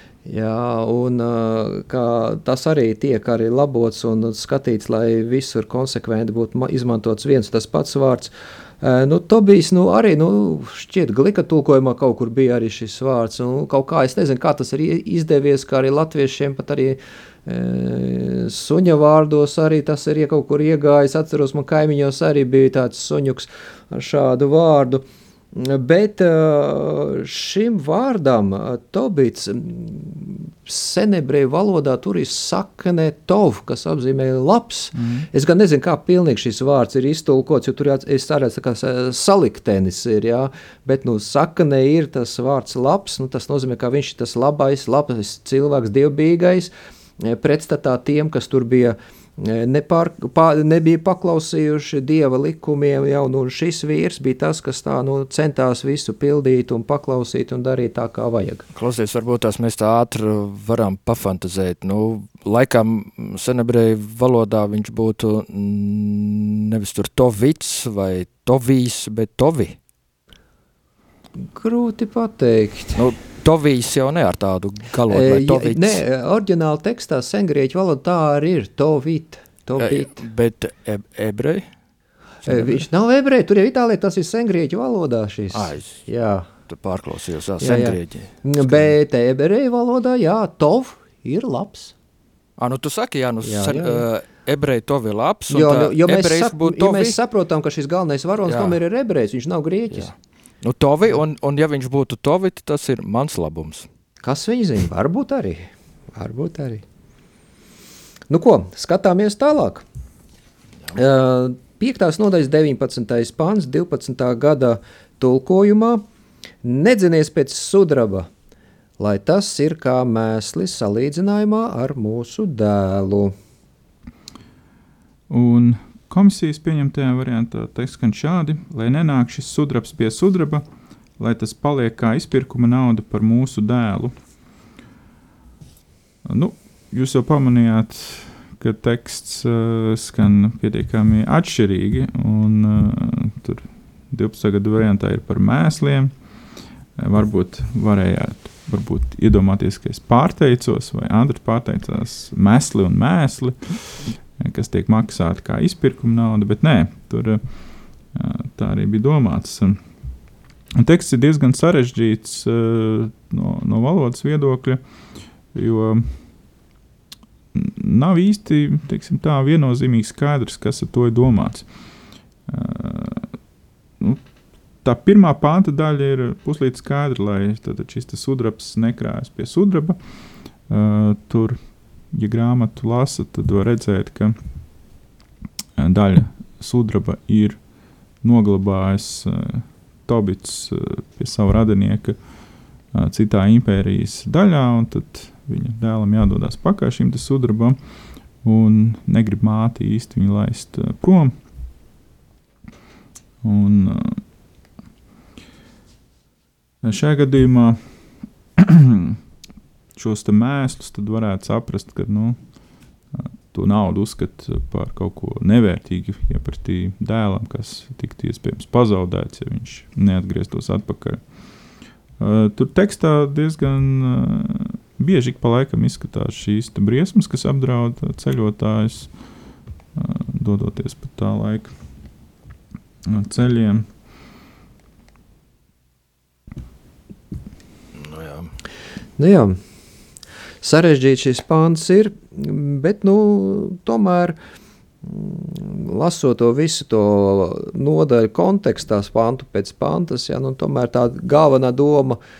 Jā, un uh, tas arī tiek arī labots un skatīts, lai visur konsekventi būtu izmantots viens tas pats vārds. Uh, nu, Tobijs nu, arī nu, šķiet, glika tulkojumā kaut kur bija arī šis vārds. Un kaut kā es nezinu, kā tas ir izdevies, kā arī latviešiem pat arī uh, Suņa vārdos arī tas ir ja kaut kur iegājis. Atceros, man kaimiņos arī bija tāds suņuks ar šādu vārdu. Bet šim vārdam, tobits, senebreju valodā tur ir sakne tov, kas apzīmē labs. Mm. Es gan nezinu, kā pilnīgi šis vārds ir iztulkots, jo tur es redzu, kā saliktenis ir, jā, bet, nu, sakne ir tas vārds labs, nu, tas nozīmē, ka viņš ir tas labais, labais cilvēks, dievbīgais, uh, Eh, pretstatā tiem, kas tur bija eh, nepār, pā, nebija paklausījuši dieva likumiem. Jau, nu, šis vīrs bija tas, kas tā, nu, centās visu pildīt un paklausīt un darīt tā, kā vajag. Klausies, varbūt tās mēs tā ātri varam pafantazēt. Nu, laikam senebreju valodā viņš būtu nevis tur tovits vai tovīs, bet tovi. Grūti pateikt. Nu, Tovijs jau ne ar tādu galodu, vai tovits? Nē, oriģināli tekstā sengrieķu valoda tā arī ir, tovit, tovit. E, bet e, ebreji? E, viņš nav ebreji, tur jau Itālijā tas ir sengrieķu valodā šis. Aiz. Jā. Tu pārklausījos, jā, sengrieķi. Bet ebreju valodā, jā, tov ir labs. Ah, nu tu saki, jā, nu jā, sen, jā, jā. Uh, ebreji to ir labs, jo, jo, mēs, sap, jo mēs saprotam, ka šis galvenais varonis tomēr ir ebrejs, viņš nav grieķis. Jā. Nu, tovi, un, un ja viņš būtu tovi, tas ir mans labums. Kas viņa zina? Varbūt arī. Varbūt arī. Nu ko, skatāmies tālāk. Uh, 5. nodaļas 19. pāns 12. gada tulkojumā nedzinies pēc sudraba, lai tas ir kā mēslis salīdzinājumā ar mūsu dēlu. Un Komisijas pieņemtajā variantā teiks gan šādi, lai nenāk šis sudrabs pie sudraba, lai tas paliek kā izpirkuma nauda par mūsu dēlu. Nu, jūs jau pamanījāt, ka teksts uh, skan pietiekami atšķirīgi, un uh, tur 12. gadu variantā ir par mēsliem. Varbūt varējāt varbūt iedomāties, ka es pārteicos, vai Andris pārteicās mēsli un mēsli. Kas tiek maksāta kā izpirkuma nauda, bet nē, tur tā arī bija domāts. Un teksts ir diezgan sarežģīts no, no valodas viedokļa, jo nav īsti teiksim, tā viennozīmīgi skaidrs, kas ar to ir domāts. Nu, tā pirmā pānta daļa ir puslīdz skaidra, lai šis sudrabs nekrājas pie sudraba. Tur, ja grāmatu lasa, tad var redzēt, ka daļa sudraba ir noglabājis Tobits pie sava radinieka citā impērijas daļā, un tad viņa dēlam jādodas pakaļ šim sudrabam, un negrib māti īsti viņu laist prom. Un, šajā gadījumā šos mēslus varētu saprast, ka nu, to naudu uzskata par kaut ko nevērtīgu, ja pretī dēlam, kas tiktu iespējams pazaudēts, ja viņš neatgrieztos atpakaļ. Uh, tur tekstā diezgan uh, bieži pa laikam izskatās šīs briesmas, kas apdraud ceļotājus, uh, dodoties pa tā laika ceļiem. Nu jā. Nu jā. Sarežģīts šis pāns ir, bet nu, tomēr mm, lasot to visu to nodaļu kontekstā, pantu pēc pantas, ja, nu, tomēr tā galvenā doma